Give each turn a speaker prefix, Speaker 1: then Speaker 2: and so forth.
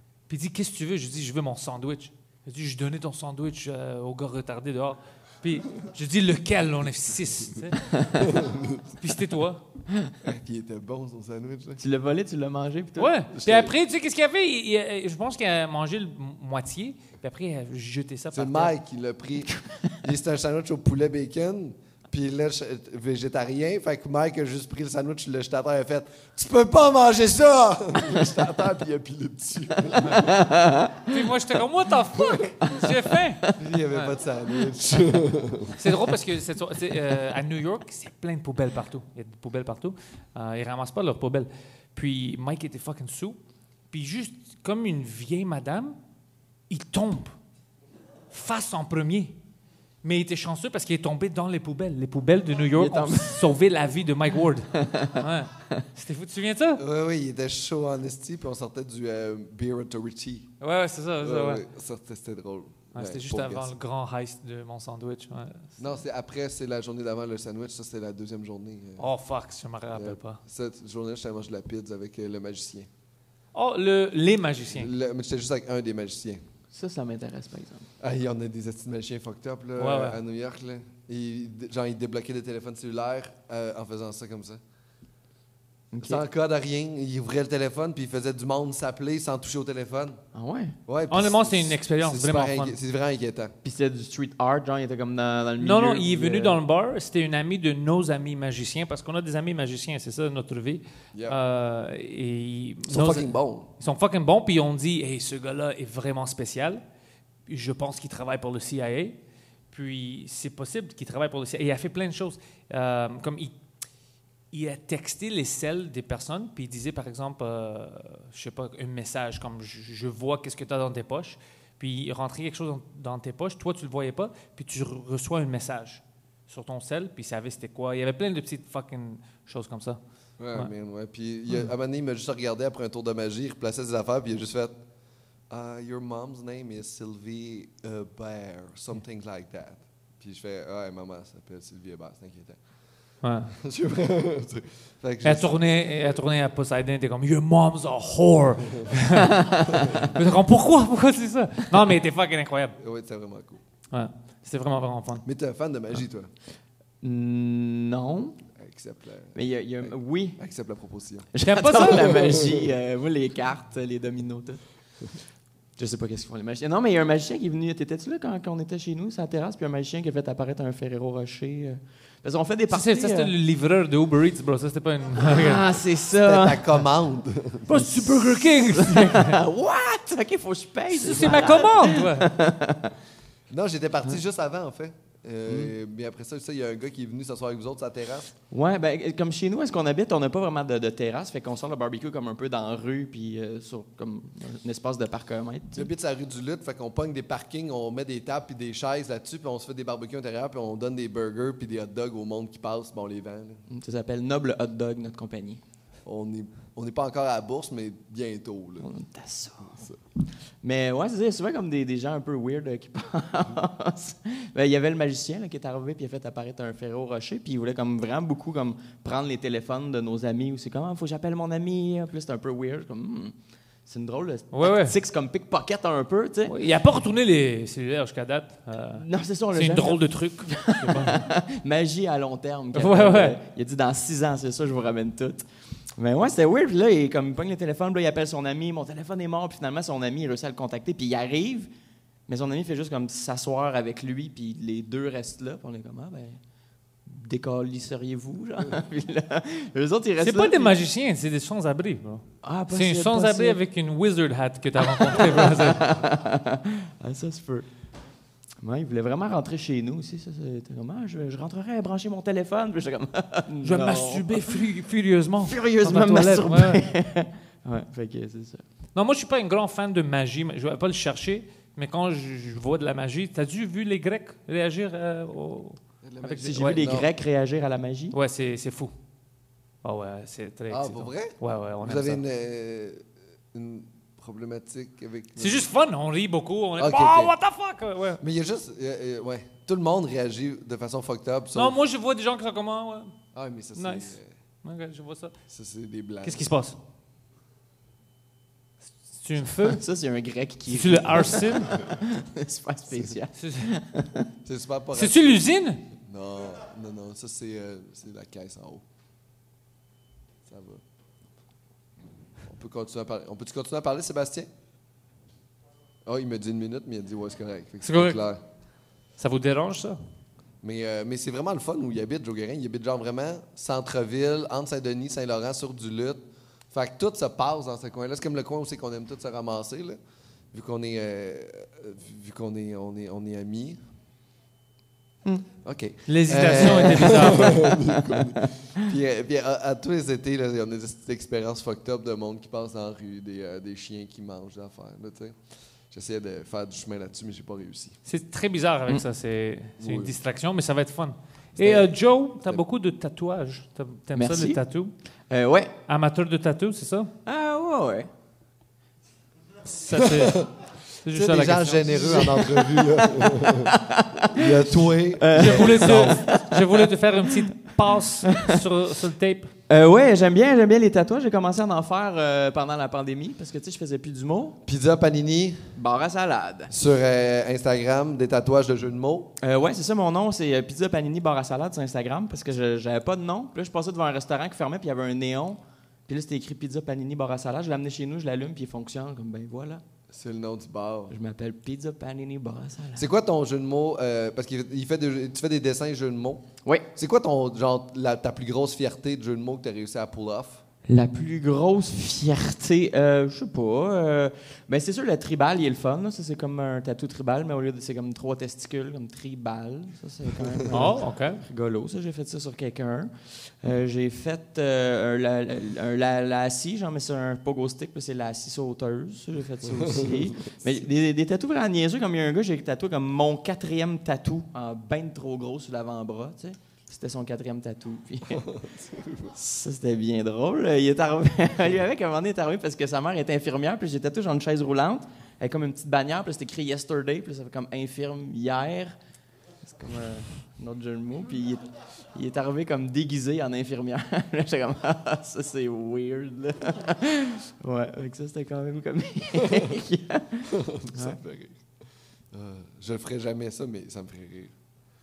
Speaker 1: Puis il dit Qu'est-ce que tu veux Je dis Je veux mon sandwich. Il dit Je donnais ton sandwich euh, au gars retardé dehors. Puis je dis Lequel On est six. tu sais. Puis c'était toi.
Speaker 2: Puis il était bon, son sandwich. là.
Speaker 3: Tu l'as volé, tu l'as mangé, puis tout.
Speaker 1: Ouais.
Speaker 2: J'étais-
Speaker 1: Puis après, tu sais, qu'est-ce qu'il a fait Il- il- je pense qu'il a mangé le mo- moitié. Puis après, il a jeté ça par
Speaker 2: C'est
Speaker 1: terre.
Speaker 2: Mike qui l'a pris. Il- C'était un sandwich au poulet bacon. Puis là, je- végétarien. Fait que Mike a juste pris le sandwich, le jeté à terre et a fait Tu peux pas manger ça Le jeté à terre, puis il a pilé dessus.
Speaker 1: Puis moi, j'étais comme What the fuck J'ai faim.
Speaker 2: Il n'y avait pas de sandwich.
Speaker 1: C'est drôle parce que cette soir- c'est, euh, à New York, c'est plein de poubelles partout. Il y a des poubelles partout. Euh, ils ramassent pas leurs poubelles. Puis Mike était fucking sous. Puis juste comme une vieille madame, il tombe face en premier. Mais il était chanceux parce qu'il est tombé dans les poubelles. Les poubelles de New York
Speaker 3: Il est
Speaker 1: ont
Speaker 3: tombé.
Speaker 1: sauvé la vie de Mike Ward. Ouais. C'était fou. Tu te souviens de ça?
Speaker 2: Oui, oui, il était chaud en esti, puis on sortait du euh, Beer Authority.
Speaker 1: Ouais, ouais, c'est ça. c'est ça, ouais.
Speaker 2: Ça, c'était- c'était drôle.
Speaker 1: Ouais, C'était
Speaker 2: Ouais,
Speaker 1: juste
Speaker 2: pauvre
Speaker 1: avant
Speaker 2: garçon.
Speaker 1: le grand heist de mon sandwich. ouais.
Speaker 2: Non, c'est après, c'est la journée d'avant le sandwich. Ça, c'est la deuxième journée. euh,
Speaker 1: Oh fuck, je me
Speaker 2: euh,
Speaker 1: rappelle pas.
Speaker 2: Cette journée, j'étais à manger de la pizza avec euh, le magicien.
Speaker 1: Oh, le, les magiciens.
Speaker 2: Le- mais j'étais juste avec un des magiciens.
Speaker 3: Ça, ça m'intéresse, par exemple.
Speaker 2: Ah, il y en a des astuces de magiciens fucked up là,
Speaker 1: Ouais, ouais.
Speaker 2: à New York. Là. Et, genre, ils débloquaient le téléphone cellulaire euh, en faisant ça comme ça. Sans code à rien, ils ouvraient le téléphone puis ils faisaient du monde s'appeler sans toucher au téléphone.
Speaker 3: Ah ouais?
Speaker 2: Ouais, puis
Speaker 1: Honnêtement, c'est une expérience
Speaker 2: c'est super
Speaker 1: vraiment fun.
Speaker 2: inqui- C'est vraiment inquiétant.
Speaker 3: Puis c'était du street art, genre, il était comme dans, dans le milieu.
Speaker 1: Non, non, il est
Speaker 3: puis,
Speaker 1: venu
Speaker 3: euh,
Speaker 1: dans le bar. C'était une amie de nos amis magiciens, parce qu'on a des amis magiciens, c'est ça notre vie.
Speaker 2: Yeah.
Speaker 1: Euh, et ils,
Speaker 2: Ils sont
Speaker 1: nos-
Speaker 2: fucking bons.
Speaker 1: Ils sont fucking bons, puis on dit, hey, ce gars-là est vraiment spécial. Je pense qu'il travaille pour le CIA. Puis c'est possible qu'il travaille pour le CIA. Et il a fait plein de choses. Euh, comme il, il a texté les selles des personnes, puis il disait, par exemple, euh, je sais pas, un message comme je, je vois qu'est-ce que tu as dans tes poches. Puis il rentrait quelque chose dans, dans tes poches, toi tu le voyais pas, puis tu re- reçois un message sur ton sel, puis il savait c'était quoi. Il y avait plein de petites fucking choses comme ça.
Speaker 2: Ouais,
Speaker 1: Ouais.
Speaker 2: man, ouais. Puis il y a- à un moment donné, il m'a juste regardé après un tour de magie, il replaçait ses affaires, puis il a juste fait Ah, Your mom's name is Sylvie Bear, something like that. Puis je fais Ah, maman, ça s'appelle Sylvie Bear, c'est inquiétant.
Speaker 1: Ouais.
Speaker 2: Je- fait que
Speaker 1: Elle
Speaker 2: j'ai-
Speaker 1: tournait, elle tournait à Poseidon, elle était comme Your mom's a whore. J'étais comme pourquoi, pourquoi c'est ça Non mais elle était fucking incroyable.
Speaker 2: Ouais, c'était vraiment cool.
Speaker 1: Ouais. C'était vraiment vraiment fun.
Speaker 2: Mais t'es un fan de magie, toi.
Speaker 3: Non. Euh,
Speaker 2: Accepte la,
Speaker 3: Mais il y a- il y a. Oui.
Speaker 2: accepte la proposition.
Speaker 1: J'aime pas ça.
Speaker 3: J'adore la magie. euh, moi, les cartes, les dominos, tout. Je sais pas qu'est-ce qu'ils font les magiciens. Non, mais il y a un magicien qui est venu. T'étais-tu là quand, quand on était chez nous, sur la terrasse, puis un magicien qui a fait apparaître un Ferrero Rocher. euh. Parce qu'on fait des
Speaker 1: Ça,
Speaker 3: parties.
Speaker 1: c'est- ça, c'était
Speaker 3: euh,
Speaker 1: le livreur de Uber Eats, bro. Ça, c'était pas une.
Speaker 3: Ah, c'est ça.
Speaker 2: commande.
Speaker 1: pas Burger King.
Speaker 3: What? Ok, faut que je paye.
Speaker 1: Ça, c'est ma commande. ouais.
Speaker 2: non, j'étais parti juste avant, en fait. Euh, Mais après ça, ça, il y a un gars qui est venu s'asseoir avec vous autres sur la terrasse.
Speaker 3: Ouais, ben, euh, comme chez nous, est-ce qu'on habite, on n'a pas vraiment de, de terrasse, fait qu'on sort le barbecue comme un peu dans la rue, puis euh, sur comme un espace de parc à mètre.
Speaker 2: Tu habites sur la rue du Lutte, fait qu'on pogne des parkings, on met des tables puis des chaises là-dessus, puis on se fait des barbecues intérieurs, puis on donne des burgers puis des hot dogs au monde qui passe, puis on les vend. là.
Speaker 3: Ça s'appelle Noble Hot Dog, notre compagnie.
Speaker 2: On n'est on est pas encore à la bourse, mais bientôt. là.
Speaker 3: On a ça. Mais ouais, c'est ça, il y a souvent comme des, des gens un peu weird euh, qui passent. Ben, il y avait le magicien là, qui est arrivé puis il a fait apparaître un ferro rocher puis il voulait comme vraiment beaucoup comme prendre les téléphones de nos amis ou c'est comme Ah, faut que j'appelle mon ami. Puis là, c'est un peu weird comme Hmm, c'est une drôle de
Speaker 1: Ouais, ouais.
Speaker 3: tactique, c'est comme pickpocket un peu, tu sais.
Speaker 1: Ouais, Il a pas retourné les cellulaires jusqu'à date. Euh,
Speaker 3: Non, c'est ça, on l'a
Speaker 1: c'est une
Speaker 3: jamais-
Speaker 1: drôle de truc.
Speaker 3: magie à long terme.
Speaker 1: Ouais,
Speaker 3: qu'il appelle,
Speaker 1: ouais.
Speaker 3: euh, il a dit dans six ans, c'est ça, je vous ramène tout. Mais ouais, c'était weird. Puis là, il, comme, il pogne le téléphone, puis là, il appelle son ami, mon téléphone est mort, puis finalement, son ami, il réussit à le contacter, puis il arrive. Mais son ami fait juste comme s'asseoir avec lui, puis les deux restent là, puis on est comme, ah ben, décalisseriez-vous, genre. Puis là, eux autres, ils restent
Speaker 1: C'est pas
Speaker 3: là,
Speaker 1: des
Speaker 3: puis-
Speaker 1: magiciens, c'est des sans-abri, bro.
Speaker 3: Ah, possible,
Speaker 1: C'est une sans-abri
Speaker 3: possible.
Speaker 1: avec une wizard hat que t'as rencontré, bro. C'est-
Speaker 3: Ah, ça se peut. Ouais, il voulait vraiment rentrer chez nous aussi. Ça, c'était comme, ah, je, je rentrerai à brancher mon téléphone. Puis j'étais comme,
Speaker 1: Je
Speaker 3: non.
Speaker 1: masturbais furi- furieusement.
Speaker 3: Furieusement
Speaker 1: dans ma toilette,
Speaker 3: masturbé.
Speaker 1: ouais.
Speaker 3: ouais, fait que c'est ça.
Speaker 1: Non, moi, je suis pas un grand fan de magie. mais Je vais pas le chercher, mais quand je, je vois de la magie, t'as dû vu les Grecs réagir euh, au... avec
Speaker 3: Si
Speaker 1: des-
Speaker 3: j'ai
Speaker 1: ouais,
Speaker 3: vu les
Speaker 2: non.
Speaker 3: Grecs réagir à la magie.
Speaker 1: Ouais, c'est, c'est fou. Ah ouais, c'est très
Speaker 2: Ah,
Speaker 1: excitant.
Speaker 2: pour vrai?
Speaker 1: Ouais, ouais, on aime
Speaker 2: Vous avez
Speaker 1: ça.
Speaker 2: une, euh, une problématique avec.
Speaker 1: C'est juste fun, on rit beaucoup. On est...
Speaker 2: Ok,
Speaker 1: oh,
Speaker 2: ok.
Speaker 1: what the fuck! Ouais, ouais.
Speaker 2: Mais il y a juste. euh, euh, ouais. Tout le monde réagit de façon fucked up. sauf-
Speaker 1: Non, moi, je vois des gens qui sont comme... ah,
Speaker 2: Ah, mais ça, c'est.
Speaker 1: Nice.
Speaker 2: euh,
Speaker 1: ouais. Ok, je vois ça.
Speaker 2: ça, c'est des blagues.
Speaker 1: Qu'est-ce qui se passe? C'est un feu?
Speaker 3: Ça, c'est un Grec qui
Speaker 1: C'est-tu le arson?
Speaker 3: C'est super spécial.
Speaker 1: C'est-
Speaker 2: C'est super pas
Speaker 1: C'est-tu l'usine?
Speaker 2: Non, non, non, ça c'est euh, c'est la caisse en haut. Ça va. On peut continuer à parler. On peut-tu continuer à parler, Sébastien? Ah, il m'a dit une minute, mais il a dit ouais, c'est correct. Fait que
Speaker 1: C'est
Speaker 2: c'est pas
Speaker 1: correct.
Speaker 2: clair.
Speaker 1: Ça vous dérange, ça?
Speaker 2: Mais, euh, mais c'est vraiment le fun où il habite, Joe Guérin. Il habite genre vraiment centre-ville, entre Saint-Denis, Saint-Laurent, sur du lutte. Fait que tout se passe dans ce coin-là. C'est comme le coin où c'est qu'on aime tout se ramasser, là. Vu qu'on est, euh, vu qu'on est, on est, on est amis. OK.
Speaker 1: L'hésitation était bizarre.
Speaker 2: Puis, euh, puis à, à tous les étés, là, il y en a des petites expériences fucked up de monde qui passe dans la rue, des, euh, des chiens qui mangent des affaires. là, tu sais. J'essayais de faire du chemin là-dessus, mais j'ai pas réussi.
Speaker 1: C'est très bizarre avec ça. C'est c'est une
Speaker 2: Oui.
Speaker 1: distraction, mais ça va être fun.
Speaker 2: C'était-
Speaker 1: Et euh, Joe, t'as
Speaker 2: c'était-
Speaker 1: beaucoup de tatouages. T'aimes t'aimes ça,
Speaker 3: Merci.
Speaker 1: les tatous?
Speaker 3: Euh, ouais.
Speaker 1: Amateur de tatous, c'est ça?
Speaker 3: Ah, ouais, ouais.
Speaker 1: ça c'est- C'est
Speaker 2: Tu
Speaker 1: juste
Speaker 2: sais,
Speaker 1: ça
Speaker 2: des
Speaker 1: la
Speaker 2: gens
Speaker 1: question.
Speaker 2: généreux en entrevue, là. Il y a toi. euh,
Speaker 1: Je voulais, te, je voulais te faire une petite passe sur, sur le tape.
Speaker 3: Euh, ouais, j'aime bien, j'aime bien les tatouages. J'ai commencé à en faire euh, pendant la pandémie parce que tu sais, je faisais plus d'humour.
Speaker 2: Pizza Panini
Speaker 3: Barre à salade.
Speaker 2: sur euh, Instagram, des tatouages de jeux de mots.
Speaker 3: Euh, ouais, c'est ça mon nom, c'est euh, Pizza Panini Barre à salade sur Instagram parce que je- j'avais pas de nom. Puis là, je passais devant un restaurant qui fermait, puis il y avait un néon. Puis là, c'était écrit Pizza Panini Barre à salade. Je l'ai amené chez nous, je l'allume, puis il fonctionne. Comme ben voilà,
Speaker 2: C'est le nom du bar.
Speaker 3: je m'appelle Pizza Panini Barre à salade.
Speaker 2: C'est quoi ton jeu de mots? euh, parce qu'il il fait des- tu fais des dessins jeux de mots.
Speaker 3: Oui.
Speaker 2: C'est quoi ton genre la- ta plus grosse fierté de jeu de mots que tu as réussi à pull off?
Speaker 3: La plus grosse fierté, euh, je sais pas. euh, ben c'est sûr, le tribal, il est le fun. là. Ça, c'est comme un tatou tribal, mais au lieu de. C'est comme trois testicules, comme tribal. Ça, c'est quand même. euh,
Speaker 1: Oh, OK.
Speaker 3: rigolo, ça. J'ai fait ça sur quelqu'un. Euh, j'ai fait euh, un la- la- un la- lassie, j'en mets sur un pogo stick, puis c'est lassie sauteuse. Ça, j'ai fait ça aussi. Mais des, des tatous vraiment niaiseux, comme il y a un gars, j'ai tatoué comme mon quatrième tatou en ben trop gros sur l'avant-bras, tu sais. C'était son quatrième tatou. puis- ça, c'était bien drôle. Il est arrivé, lui avec, à un moment donné, il est arrivé parce que sa mère était infirmière, puis j'étais toujours dans une chaise roulante, avec comme une petite bannière, puis c'était écrit yesterday, puis ça fait comme infirme hier. C'est comme euh, un, un autre jeu de mots. Puis il est, il est arrivé comme déguisé en infirmière. Là, j'étais comme, ah, ça c'est weird. là. ouais, avec ça, c'était quand même comique.
Speaker 2: Ça me fait rire. Euh, je ferai jamais ça, mais ça me fait rire.